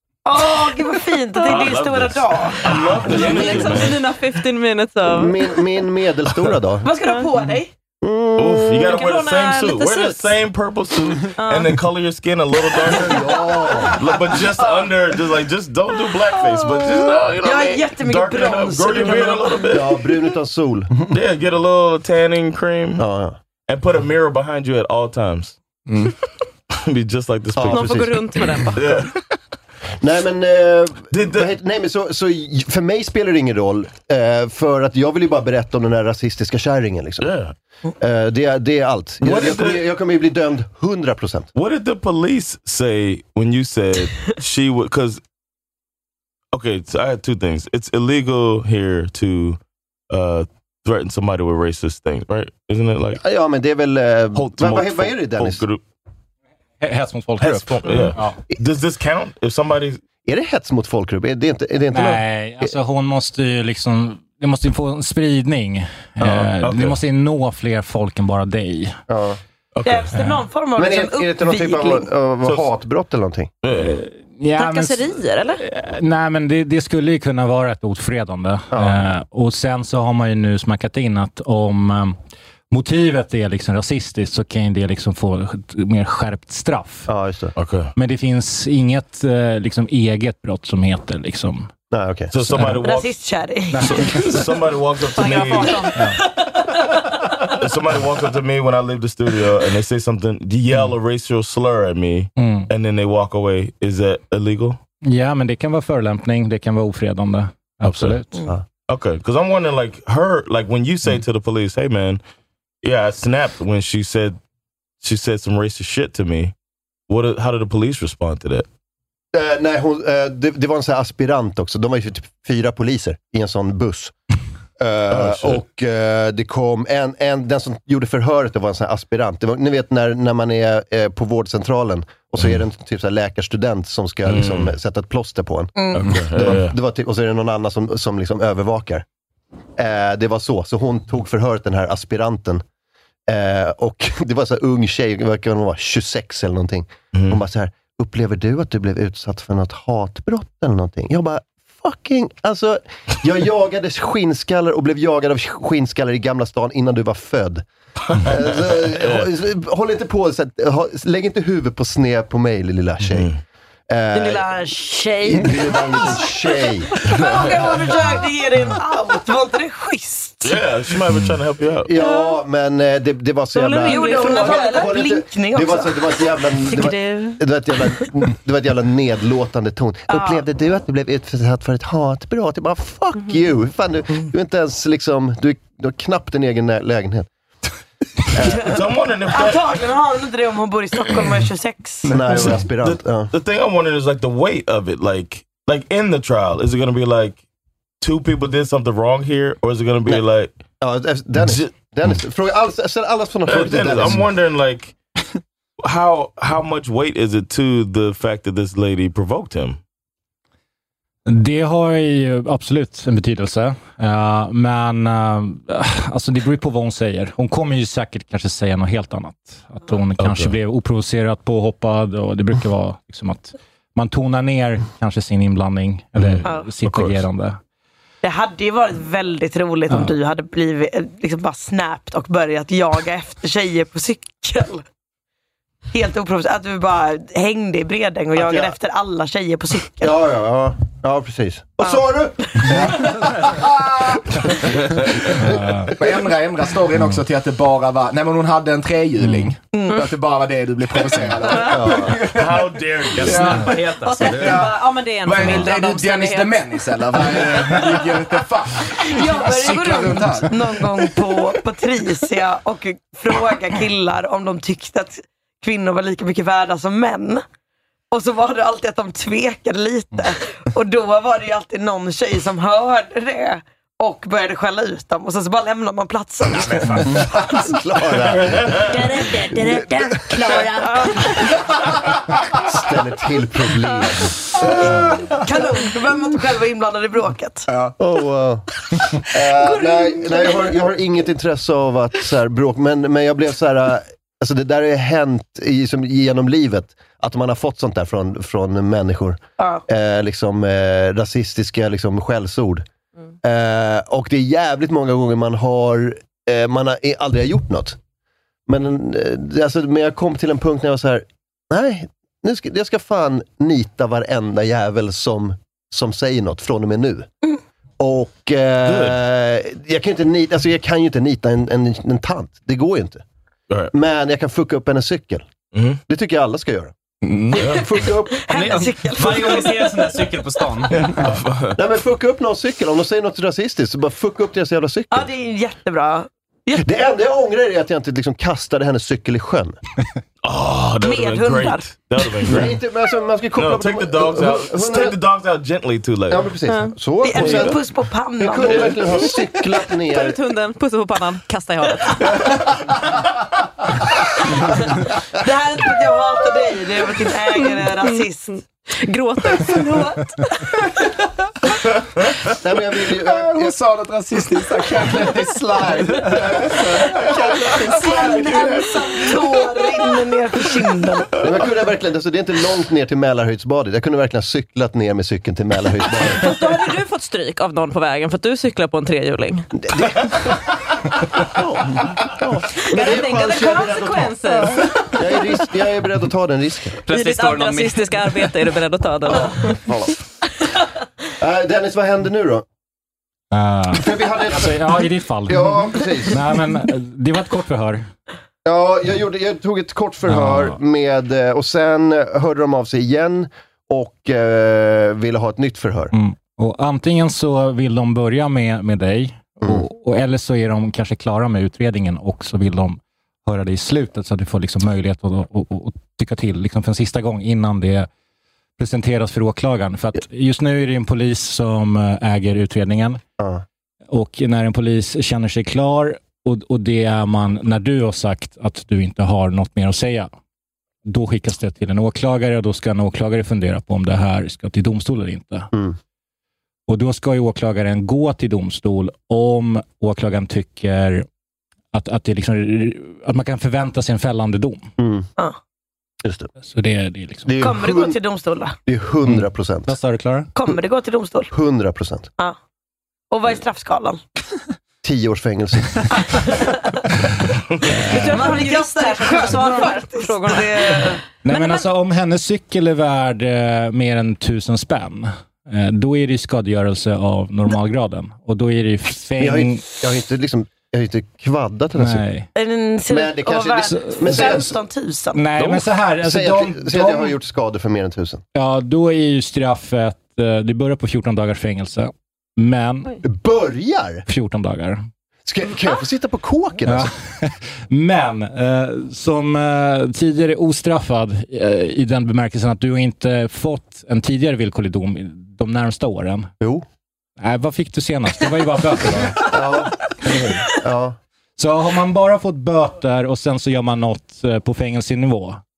Åh, gud vad fint att det är din stora dag. I love this Men music, liksom man. dina 15 minutes av... Min, min medelstora dag. Vad ska du ha på dig? Oof, you gotta Kan wear the hon same ha suit. lite Wear the suits? same purple suit and then color your skin a little darker. Look, but just under, just like, just don't do blackface, but just, uh, you know, Jag har what I mean? jättemycket darken it up, brons. grow your beard a little bit. Ja, brun utan sol. Yeah, get a little tanning cream Ja, ja. and put a mirror behind you at all times. Mm. Be just like this Ja, picture. Man får gå runt med den bara. Nej men, eh, Det- det- vad heter- nej, men så, så j- för mig spelar det ingen roll. Eh, för att jag vill ju bara berätta om den här rasistiska kärringen. Liksom. Yeah. Eh, det, är- det är allt. What Jag, is jag, kommer, the- ju- jag kommer ju bli dömd 100%. What did the police say when you said she would? Because okay, so I had two things. It's illegal here to uh, threaten somebody with racist things, right? Isn't it like? Ja men det är väl... Eh, vad, Holt vad, mot vad är det Dennis? folkgrupp. Hets mot Hets folkgrupp. mot- ja. Does this count? If somebody Är det hets mot folkgrupp? Är det inte, är det inte något? Nej, alltså hon måste ju liksom... Det måste ju få en spridning. Ja, eh, okej. Det måste ju nå fler folk än bara dig. Ja. Krävs det någon form av Men är, liksom är det inte någon typ av, uppvigling? av, Så- av hatbrott eller någonting? yeah. Eh, Ja, men, Trakasserier eller? nej, men det, det skulle ju kunna vara ett ofredande. Eh, och sen så har man ju nu smackat in att om eh, motivet är liksom rasistiskt så kan ju det liksom få ett mer skärpt straff. Ja, just det. okay. Men det finns inget eh, liksom, eget brott som heter liksom... Nej, okej. So somebody walks. Rasistkärring. So, somebody walks up to me. if somebody walks up to me when I leave the studio and they say something, they yell a racial slur at me, Mm. and then they walk away. Is that illegal? Ja, men det kan vara förolämpning, det kan vara ofredande. Absolut. Uh, Okay, because I'm wondering, like her, like when you say to the police, "Hey, man, yeah, I snapped when she said she said some racist shit to me." What? How did the police respond to that? Eh, nej, hon, eh, det, det var en sån här aspirant också. De var ju typ fyra poliser i en sån buss. Eh, Ah, shit. och eh, det kom en, en, den som gjorde förhöret det var en sån här aspirant. Det var, ni vet när, när man är eh, på vårdcentralen och så är det en Mm. typ så här läkarstudent som ska liksom, sätta ett plåster på en. Det var, Mm. det var typ, och så är det någon annan som, som liksom övervakar. Eh, det var så. Så hon tog förhöret, den här aspiranten. Eh, och det var så här ung tjej, det verkar hon vara 26 eller någonting. Mm. Hon bara så här, upplever du att du blev utsatt för något hatbrott eller någonting? Jag bara, fucking, alltså. Jag jagade skinnskallar och blev jagad av skinnskallar i Gamla stan innan du var född. Eh, så, eh, håll inte på, så att, ha, lägg inte huvudet på sned på mig lilla tjej. Mm. Eh, Din lilla tjej. det var en liten tjej. Fråga vad hon försökte ge dig en out. Var inte det schysst? Yeah, she might have been trying to help you out. Ja, men eh, det, det var så jävla... Jo, det Håll- var håll en inte- blinkning Det var, också. så, det var ett jävla... Det var, du? det var, ett jävla, det var ett jävla nedlåtande ton. Upplevde du att du blev utsatt för ett hatbrott? Jag bara, fuck you! Fan, du, du är inte ens liksom... Du, du har knappt en egen nä- lägenhet. So I'm wondering if that, Antagligen har hon inte det om hon bor i Stockholm och är 26. När jag var aspirant. the, Ja. the thing I'm wondering is like the weight of it. Like, like in the trial, is it going to be like two people did something wrong here, or is it going to be like Ja, Dennis, Dennis, fråga all, ställ alla sådana frågor till Mm. Dennis, Dennis. I'm wondering like how how much weight is it to the fact that this lady provoked him? Det har ju absolut en betydelse. Eh, men eh, alltså det beror ju på vad hon säger. Hon kommer ju säkert kanske säga något helt annat. Att hon kanske blev oprovocerat påhoppad och det brukar vara liksom att man tonar ner kanske sin inblandning eller sitt agerande. Det hade ju varit väldigt roligt om du hade blivit eh, liksom bara snapped och börjat jaga efter tjejer på cykel. Helt oprovocerat. Att du bara hängde i Bredäng och jagade jag- efter alla tjejer på cykel. Ja, ja, ja. Ja, precis. Vad sa du? Och ändra, ändra storyn också till att det bara var, nej men hon hade en trehjuling. Mm. Så Att det bara var det du blev provocerad av. How dare you? Snappar alltså. helt Och sen bara, ja men det är en Vad är det? Är förmildrande du Dennis omständighet. the Menace eller? Vad är det? What the fuck? Jag började gå Cyklar runt här. runt någon gång på Patricia och fråga killar om de tyckte att kvinnor var lika mycket värda som män. Och så var det alltid att de tvekade lite. Och då var det ju alltid någon tjej som hörde det och började skälla ut dem och sen så bara lämnade man platsen. Alltså, Klara Klara. ställer till problem. Kanon, då behöver man inte själv vara inblandad i bråket. Oh, wow. Eh, nej, nej, jag, har, jag har inget intresse av att så här, bråk, men, men jag blev så här, eh, alltså det där har ju hänt i, som, genom livet, att man har fått sånt där från, från människor. Ja. Eh, liksom, eh, rasistiska liksom, skällsord. Eh, och det är jävligt många gånger man har, eh, man har eh, aldrig har gjort något. Men, eh, det- alltså, men jag kom till en punkt när jag var så här, nej, nu ska, jag ska fan nita varenda jävel som, som säger något från och med nu. Och eh, jag, kan ju inte nita, alltså jag kan ju inte nita en, en, en tant. Det går ju inte. All right. Men jag kan fucka upp hennes cykel. Mhm. Det tycker jag alla ska göra. Fucka upp, Varje gång ni ser en sån där cykel på stan. nej men fucka upp någons cykel. Om de säger något rasistiskt, så bara fucka upp deras jävla cykel. Ja, det är jättebra. Det enda jag ångrar är att jag inte liksom kastade hennes cykel i sjön. Ah, Oh, that would have Med been great. hundar. That would have been Nej, great. inte, men alltså, man ska koppla No, på- take the dogs out. Hundra- Take the dogs out gently too late. Ja, men precis. Så. Och Det är sen, en puss på jag pannan. kunde verkligen ha cyklat Ta ner. ut hunden, pussa på pannan, kasta i havet. Det här är inte för att jag hatar dig, det är för att din ägare är rasist. Gråter, förlåt. Nej, men jag vill ju... Jag, jag, Hon sa något rasistiskt. I can't let this slide. En ensam tår rinner ner för kinden. Nej, men jag kunde verkligen, alltså, det är inte långt ner till Mälarhöjdsbadet. Jag kunde verkligen ha cyklat ner med cykeln till Mälarhöjdsbadet. Fast då hade du fått stryk av någon på vägen för att du cyklar på en trehjuling. Men det är Tänkande chans jag är beredd att ta. konsekvenser. Jag är, risk, jag är beredd att ta den risken. I Plötsligt ditt står det någon mitt. antirasistiska arbete är du beredd att ta den. Äh, Dennis, vad händer nu då? Eh, För vi hade ett... ja, i ditt fall. Ja, precis. Nej, men eh, det var ett kort förhör. Ja, jag, gjorde, jag tog ett kort förhör Ja. med, eh, och sen eh, hörde de av sig igen och eh, ville ha ett nytt förhör. Mm. Och antingen så vill de börja med, med dig, Mm. och, och, eller så är de kanske klara med utredningen och så vill de höra dig i slutet så att du får liksom möjlighet att, att, att, att tycka till liksom för en sista gång innan det presenteras för åklagaren. För att just nu är det ju en polis som eh, äger utredningen. Ja. Och när en polis känner sig klar och, och det är man när du har sagt att du inte har något mer att säga. Då skickas det till en åklagare och då ska en åklagare fundera på om det här ska till domstol eller inte. Mm. Och då ska ju åklagaren gå till domstol om åklagaren tycker att, att, det liksom, att man kan förvänta sig en fällande dom. Mm. Ja. Just det. Så det, det är liksom... Det är ju Kommer det gå hun- till domstol då? det är 100 procent. Vad sa du, Klara? Kommer det gå till domstol? 100 procent. Och vad är straffskalan? Tio års fängelse. Vet du att man blir gäst här som svarar på frågorna? Det- Nej, men, men- alltså om hennes cykel är värd eh, mer än tusen spänn, eh, då är det ju skadegörelse av normalgraden. Och då är det ju fäng... Jag har ju jag har ju inte, liksom, jag har ju inte kvaddat den här cykeln. Nej. Den ser Men det ut att kanske- vara det- värd men- 15 000. Nej, De- men så här. Alltså, Säg de, att, de, säg att jag har gjort skador för mer än tusen. Ja, då är ju straffet, eh, det börjar på 14 dagars fängelse, men Börjar! 14 dagar. Ska, kan jag få sitta på kåken? Ja. Alltså? Men eh, som eh, tidigare ostraffad eh, i den bemärkelsen att du har inte fått en tidigare villkorlig dom i- de närmsta åren. Jo. Nej, vad fick du senast? Det var ju bara böter. va? Ja. ja. Så har man bara fått böter och sen så gör man något eh, på fängelsenivå,